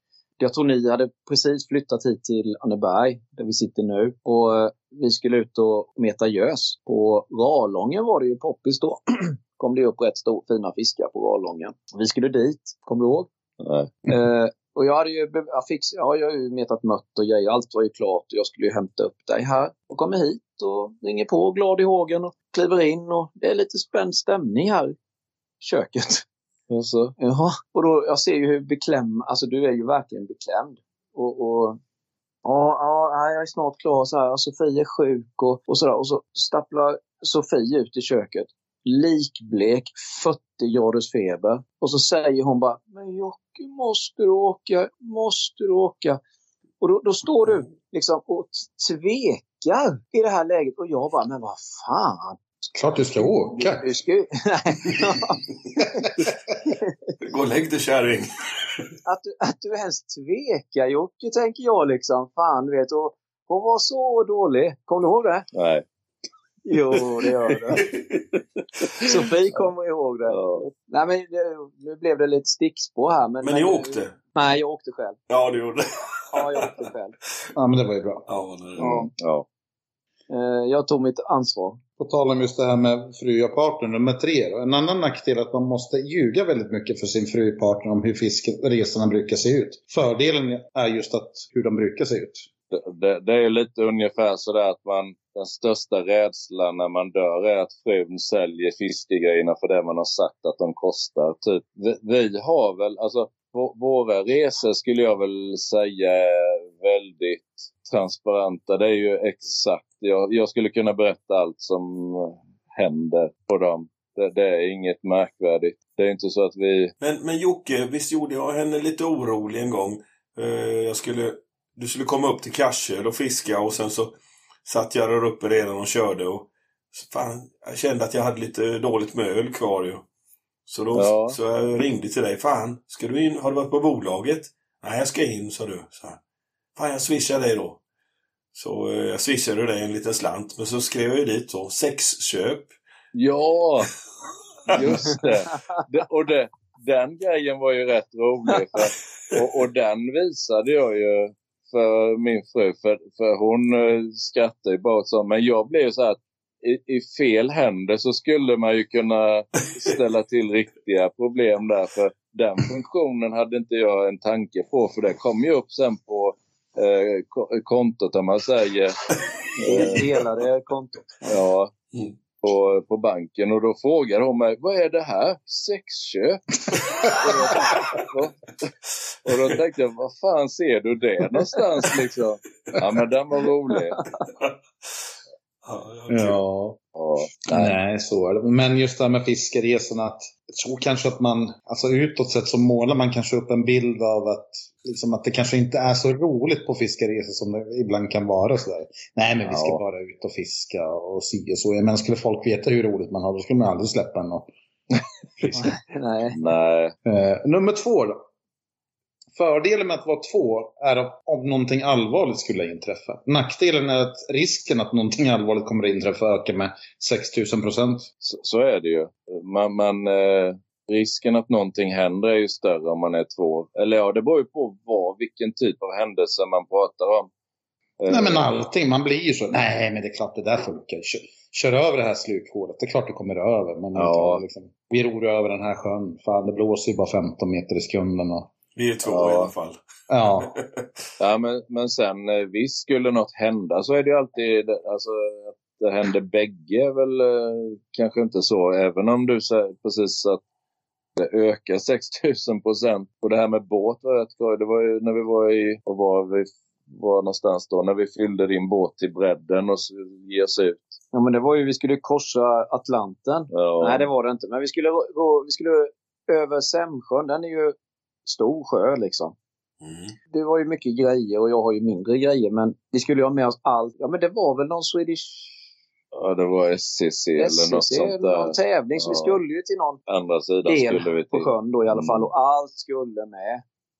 jag tror ni hade precis flyttat hit till Anneberg, där vi sitter nu. Och eh, vi skulle ut och meta gös. På Ralången var det ju poppis då. kom det upp rätt stor, fina fiskar på Ralången. Vi skulle dit, kommer du ihåg? nej. Eh, och jag hade ju, jag, fix, ja, jag har ju metat mött och grejer. Allt var ju klart och jag skulle ju hämta upp dig här. Och kommer hit och ringer på glad i hågen och kliver in och det är lite spänd stämning här i köket. Och så, Jaha. Och då, jag ser ju hur beklämd, alltså du är ju verkligen beklämd. Och, och ja, ja, jag är snart klar så här. Och Sofie är sjuk och, och sådär. Och så stapplar Sofie ut i köket. Likblek, 40 graders feber. Och så säger hon bara, men Jocke, måste du åka? Måste du åka? Och då, då står du liksom och tvekar i det här läget. Och jag bara, men vad fan? Klart du ska åka. Du ska ju... Nej, Gå och lägg dig kärring! att, du, att du ens tvekar Jocke, tänker jag liksom. Fan, du vet. Och hon var så dålig. Kommer du ihåg det? nej. Jo, det gör det. Sofie kommer ihåg det. Ja. Nej, men det, nu blev det lite stickspår här. Men, Men ni åkte? Nej, jag åkte själv. Ja, det gjorde Ja, jag åkte själv. Ja, men det var ju bra. Ja, det, Ja. Ja. Eh, jag tog mitt ansvar. På tal om just det här med fru och partner, nummer tre. Då. En annan nackdel är att man måste ljuga väldigt mycket för sin fru och partner om hur fiskresorna brukar se ut. Fördelen är just att hur de brukar se ut. Det, det, det är lite ungefär sådär att man, den största rädslan när man dör är att frun säljer fiskegrejerna för det man har sagt att de kostar. Typ, vi, vi har väl, alltså våra resor skulle jag väl säga är väldigt transparenta. Det är ju exakt, jag, jag skulle kunna berätta allt som händer på dem. Det, det är inget märkvärdigt. Det är inte så att vi... Men, men Jocke, visst gjorde jag henne lite orolig en gång? Eh, jag skulle, du skulle komma upp till Karsel och fiska och sen så satt jag där uppe redan och körde och fan, jag kände att jag hade lite dåligt med öl kvar ju. Så då Ja. så jag ringde till dig. Fan, ska du in? Har du varit på bolaget? Nej, jag ska in, sa du. Så här. Fan, jag swishar dig då. Så eh, jag swishade dig en liten slant. Men så skrev jag dit så. Sexköp. Ja! just det. det och det, den grejen var ju rätt rolig. För, och, och den visade jag ju för min fru. För, för hon uh, skrattar ju bara så. Men jag blev ju så här att i, i fel händer så skulle man ju kunna ställa till riktiga problem där. För den funktionen hade inte jag en tanke på. För det kom ju upp sen på eh, kontot om man säger. Eh, delade kontot. Ja. Mm. På, på banken och då frågade hon mig, vad är det här? Sexköp? och, då, och då tänkte jag, vad fan ser du det någonstans liksom? Ja men den var rolig. Ja, ja, Ja. Ja, Nej, så är det. Men just det här med fiskeresorna, att jag tror kanske att man, alltså utåt sett så målar man kanske upp en bild av att, liksom att det kanske inte är så roligt på fiskeresor som det ibland kan vara. Sådär. Nej, men vi ska Ja. bara ut och fiska och si och så. Men skulle folk veta hur roligt man har, då skulle man aldrig släppa en och fiska. Nej. nej. Eh, nummer två då. Fördelen med att vara två är att om någonting allvarligt skulle inträffa. Nackdelen är att risken att någonting allvarligt kommer att inträffa ökar med 6000 procent. Så, så är det ju. Man, man, eh, risken att någonting händer är ju större om man är två. Eller ja, det beror ju på vad, vilken typ av händelse man pratar om. Eh, Nej men allting, man blir ju så. Nej men det är klart det där funkar. Kör, kör över det här slukhålet, det är klart det kommer över. Men Ja. liksom, vi ror över den här sjön, fan det blåser ju bara 15 meter i sekunden. Och, Vi är två Ja. i alla fall. ja, Ja, men, men sen eh, visst, skulle något hända så är det ju alltid, alltså att det händer bägge är väl eh, kanske inte så. Även om du säger precis att det ökar 6000 procent. Och det här med båt var rätt skoj. Det var ju när vi var i, och var vi var någonstans då, när vi fyllde din båt till bredden och så ge oss ut. Ja, men det var ju, vi skulle korsa Atlanten. Ja, Nej, det var det inte. Men vi skulle gå, vi skulle över Sämsjön. Den är ju stor sjö liksom. Mm. Det var ju mycket grejer och jag har ju mindre grejer. Men vi skulle ju ha med oss allt. Ja, men det var väl någon Swedish ja, det var SCC eller något sånt någon där. tävling. Så vi Ja. skulle ju till någon Andra sidan del skulle vi på till. sjön då i alla fall. Mm. Och allt skulle med.